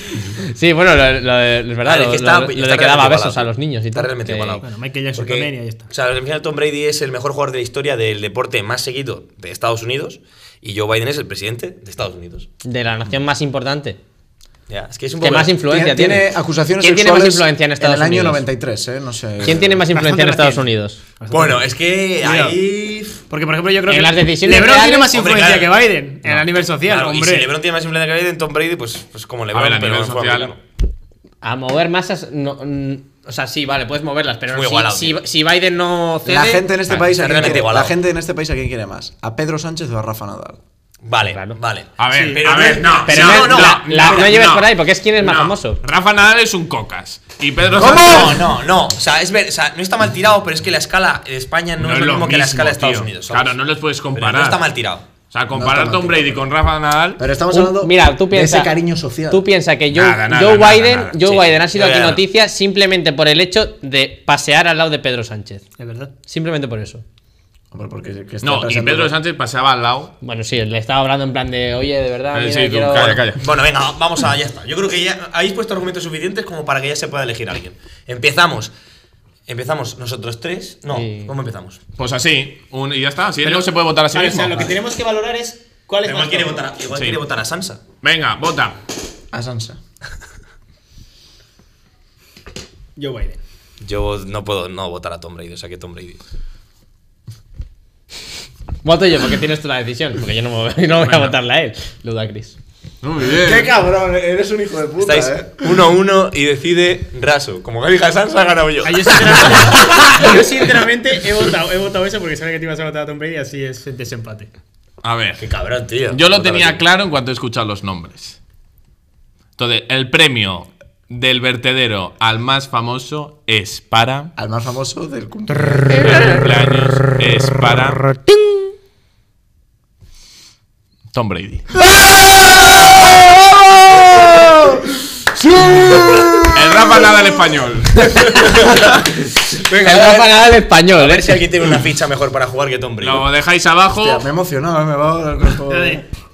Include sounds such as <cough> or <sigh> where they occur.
Sí, bueno, lo, lo de- es verdad, Ah, lo, es que lo- está- lo está de que daba realmente besos igualado. a los niños y Está tal, realmente que- igualado. Bueno, Michael Jackson Porque, también y ahí está. O sea, al final Tom Brady es el mejor jugador de la historia del deporte más seguido de Estados Unidos y Joe Biden es el presidente de Estados Unidos. de la nación más importante. Ya, es que es un Que poco... más influencia tiene. acusaciones ¿Quién tiene sexuales más influencia en Estados el año Unidos? 93, ¿eh? No sé. <laughs> ¿Quién tiene más influencia en Bastante Estados reciente. Unidos? Bueno, es que Mira. ahí... Porque, por ejemplo, yo creo En que. las decisiones LeBron tiene reales- más Hombre, influencia claro. que Biden en a nivel social, Claro, hombre. Y si LeBron tiene más influencia que Biden, Tom Brady, pues, pues como A LeBron. ver, a pero nivel fue social. americano. A mover masas, no, mm, o sea, sí, vale, puedes moverlas, pero Muy si- igualado, si, tío. si Biden no cede, La gente en este Ah, país a está quién realmente quiere- igualado. la gente en este país a quién quiere más, a Pedro Sánchez o a Rafa Nadal. Vale, Claro. vale. A ver, Sí, pero a ver, no. Pero Sí, no, no, la- no, mira, la- no lleves no. por ahí, porque es quien es más No, famoso. Rafa Nadal es un cocas. Y <laughs> Pedro No, Sánchez- no, no. O sea, es ver, o sea, no está mal tirado, pero es que la escala de España no, es lo mismo, que la escala de Estados tío. Unidos. ¿sabes? Claro, no los puedes Pero comparar. No está mal tirado. O sea, comparar No está Tom mal Brady tirado. con Rafa Nadal. Pero estamos Un- hablando Uh, mira, tú piensa, de ese cariño social. Tú piensas que Joe, Nada, nada, Joe nada, Biden, nada. Joe Sí, Biden ha sido nada, aquí nada. noticia simplemente por el hecho de pasear al lado de Pedro Sánchez. Es verdad. Simplemente por eso. Hombre, porque que está no, y pasando- Pedro Sánchez paseaba al lado. Bueno, sí, le estaba hablando en plan de, oye, de verdad. Eh, mira, sí, tú, quiero- calla, calla. Bueno, venga, vamos a, ya está. Yo creo que ya habéis puesto argumentos suficientes como para que ya se pueda elegir a alguien. Empezamos. Empezamos nosotros tres. No, Sí. ¿cómo empezamos? Pues así. un- y ya está. Si él no se puede votar a sí Vale, o mismo. sea, lo que tenemos que valorar es cuál es Igual más quiere cómodo. votar a, igual Sí. quiere votar a Sansa. Venga, vota. a Sansa. Joe Biden. Yo no puedo no votar a Tom Brady, o sea que Tom Brady. Voto yo, porque tienes tú la decisión. Porque yo no, me- no voy <laughs> a votarla a él. Ludacris. Muy bien. cabrón! Eres un hijo de puta, Estáis 1-1 y decide Raso. Como que diga Sansa, he ganado yo. Ah, yo, sinceramente, <laughs> yo sinceramente he votado, he votado eso porque sabía que te ibas a votar a Tom Brady, así es el desempate. A ver. Qué cabrón, tío. Yo lo Votar a tenía Tom. claro en cuanto he escuchado los nombres. Entonces, el premio del vertedero al más famoso es para. Al más famoso del cumpleaños. El cumpleaños es para. Tom Brady. El Rafa Nadal <laughs> español. el Rafa Nadal español, A ¿eh? ver si alguien tiene una ficha mejor para jugar que Tom Brady. Lo dejáis abajo Hostia, me he emocionado, me va a dar el cuerpo. Vale.